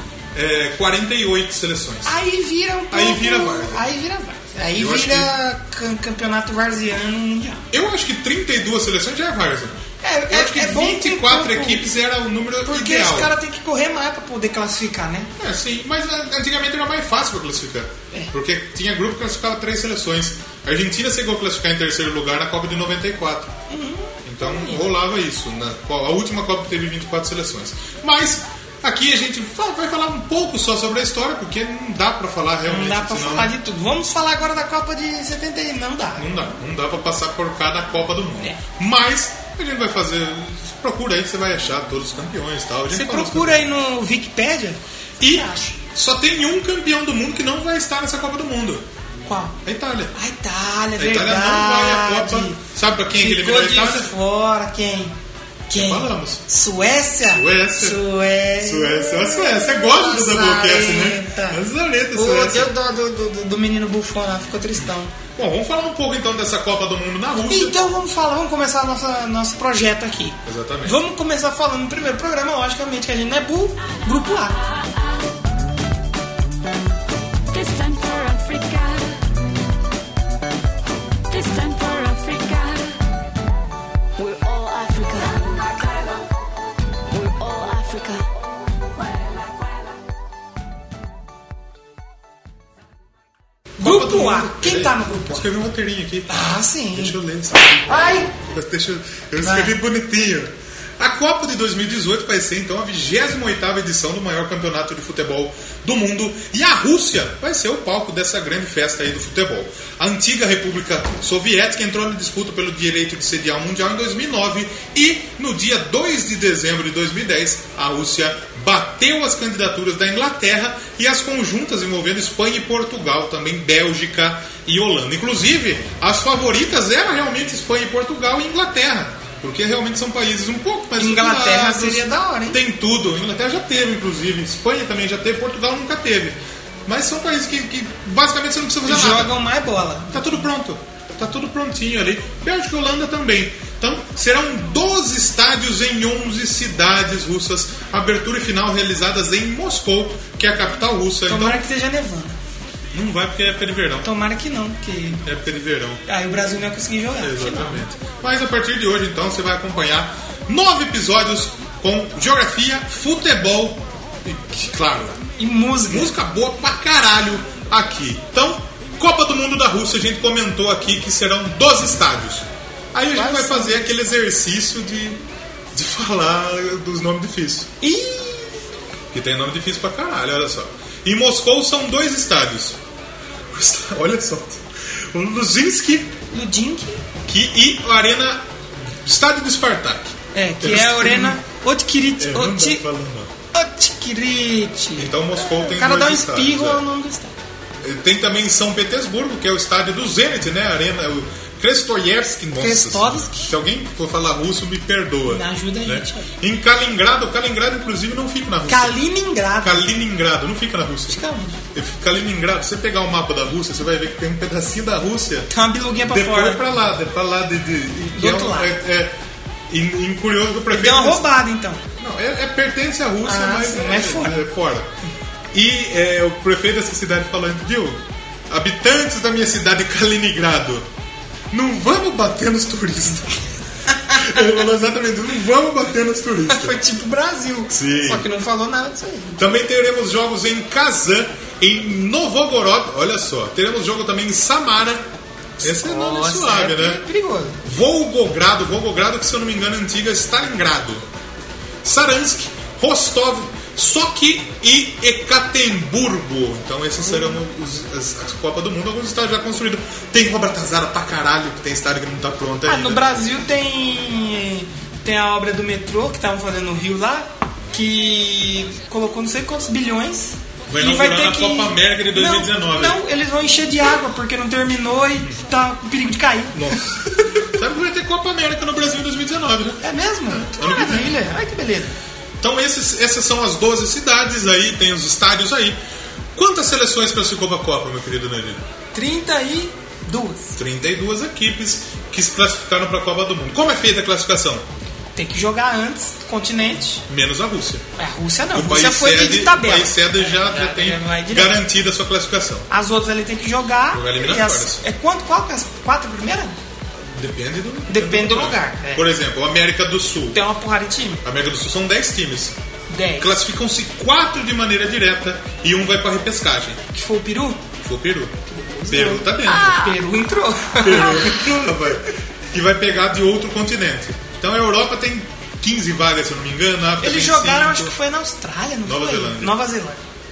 é, 48 seleções. Aí vira um pouco... Aí vira várzea. Aí vira várzea. Aí Eu acho vira cam- campeonato varziano mundial. Eu acho que 32 seleções já é várzea. É, Eu é, acho que é bom ter 24 pouco, equipes era o número Porque ideal. os caras têm que correr mais pra poder classificar, né? É, sim, mas a- antigamente era mais fácil para classificar. É. Porque tinha grupo que classificava três seleções. A Argentina chegou a classificar em terceiro lugar na Copa de 94. Uhum. Então rolava isso. Na, co- a última Copa teve 24 seleções. Mas aqui a gente fa- vai falar um pouco só sobre a história, porque não dá para falar realmente. Não dá pra senão falar de tudo. Vamos falar agora da Copa de 71. Não dá. Não dá, não dá pra passar por cada Copa do Mundo. É. Mas a gente vai fazer. Procura aí que você vai achar todos os campeões e tal. A gente Você falou os procura aí no Wikipedia e acha. Só tem um campeão do mundo que não vai estar nessa Copa do Mundo. Qual? A Itália. A Itália, A Itália verdade. não vai à Copa. Sabe pra quem é que Ficou eliminou a de Itália? fora quem? Quem? Falamos. Suécia? Suécia. Suécia. Suécia, a Suécia gosta do Doublecast, né? Lazareta. Lazareta, Pô, Suécia. deu dó do, do, do- do menino bufão lá, ficou tristão. Bom, vamos falar um pouco então dessa Copa do Mundo na Rússia. Então vamos falar, vamos começar nossa, nosso projeto aqui. Exatamente. Vamos começar falando no primeiro programa, logicamente, que a gente não é burro, grupo A. This time for Africa. This time for Africa. We're all Africa. We're all Africa. grupo A. Copa do Mundo. Quem Peraí, tá no grupo Eu A? escrevi um roteirinho aqui. Ah, sim. Deixa eu ler isso. Ai! Eu, deixa, eu- eu escrevi bonitinho. A Copa de 2018 vai ser então a 28ª edição do maior campeonato de futebol do mundo e a Rússia vai ser o palco dessa grande festa aí do futebol. A antiga República Soviética entrou na disputa pelo direito de sediar o Mundial em 2009 e no dia 2 de dezembro de 2010 a Rússia bateu as candidaturas da Inglaterra e as conjuntas envolvendo Espanha e Portugal, também Bélgica e Holanda. Inclusive, as favoritas eram realmente Espanha e Portugal e Inglaterra. Porque realmente são países um pouco mais Inglaterra estruturados, seria da hora, hein? Tem tudo. Inglaterra já teve, inclusive. Espanha também já teve. Portugal nunca teve. Mas são países que, que basicamente você não precisa fazer nada. Jogam mais bola. Tá tudo pronto. Tá tudo prontinho ali. Bélgica e Holanda também. Então, serão 12 estádios em 11 cidades russas. Abertura e final realizadas em Moscou, que é a capital russa. Tomara que esteja nevando. Então, não vai porque é época de verão. Tomara que não, porque É época de verão. aí o Brasil não ia conseguir jogar. Exatamente. Mas a partir de hoje, então, você vai acompanhar nove episódios com geografia, futebol e, claro, E música. música boa pra caralho aqui. Então, Copa do Mundo da Rússia, a gente comentou aqui que serão 12 estádios. Aí a gente Quais vai são? fazer aquele exercício de, de falar dos nomes difíceis. Ih, Que tem nome difícil pra caralho, olha só. Em Moscou são dois estádios. Olha só. O Luzinski Ludink. que e a Arena Estádio do Spartak. É, que é a Arena Otkirit. É, não dá Oti- pra falar, não. Otkirit. Então Moscou tem O cara dá um dois estádios, espirro é. ao nome do estado. Tem também em São Petersburgo, que é o estádio do Zenit, né? A Arena o Krestoyevsk, nossa. Krestoyevsk. Se alguém for falar russo, me perdoa. Me ajuda a né? gente, Em Kaliningrado, Kaliningrado inclusive não fica na Rússia. Kaliningrado. Kaliningrado, não fica na Rússia. Fica onde? Kaliningrado, se você pegar o mapa da Rússia, você vai ver que tem um pedacinho da Rússia Tem uma biluguinha pra Depois é fora. pra lá, de- pra lá de. de- e Do que outro é um- lado. É, é, e, e curioso que o prefeito. Deu uma roubada então. Não, é, é- pertence à Rússia, Ah, mas sim, mas fora. é E é, o prefeito dessa cidade falando, viu? Habitantes da minha cidade Kaliningrado, não vamos bater nos turistas. Ele falou exatamente, não vamos bater nos turistas. Foi tipo Brasil. Sim. Só que não falou nada disso aí. Também teremos jogos em Kazan, em Novogorod, olha só. Teremos jogo também em Samara. Esse é nome Nossa, suave, é né? perigoso. Volgogrado, Volgogrado que se eu não me engano é a antiga Stalingrado, Saransk, Rostov, Sochi e Ekatemburgo. Então esses serão os, as, as Copas do Mundo, alguns estádios já construídos. Tem uma bratazada pra caralho, que tem estádio que não tá pronto Ah, ainda. no Brasil tem. Tem a obra do metrô que estavam fazendo no Rio lá. que colocou não sei quantos bilhões. Vai e vai ter inaugurar que... a Copa América de 2019. Não, não, eles vão encher de água porque não terminou e tá com perigo de cair. Nossa. Sabe é que vai ter Copa América no Brasil em 2019, né? É mesmo? Que ano que vem. maravilha. Ai, que beleza. Então esses- essas são as 12 cidades aí, tem os estádios aí. Quantas seleções classificou para a Copa, meu querido Danilo? 32. 32 equipes que se classificaram para a Copa do Mundo. Como é feita a classificação? Tem que jogar antes do continente. Menos a Rússia. É, a Rússia não. A O Rússia país foi de- sede, de o tabela. É, país sede já, já tem vai direto. garantida a sua classificação. As outras ele tem que jogar. Jogar e as, eliminatórias. é quanto? Qual que é as quatro primeiras? Depende do, Depende do lugar, é. Por exemplo, a América do Sul. Tem É. uma porrada de time. A América do Sul são 10 times. 10. Classificam-se quatro de maneira direta e um vai para a repescagem. Que foi o Peru? Foi o Peru. Peru tá dentro. O Peru entrou. que vai pegar de outro continente. Então a Europa tem 15 vagas, se eu não me engano. A África Eles tem jogaram, acho cinco. que foi na Austrália, não Nova foi? Zelândia. Nova Zelândia.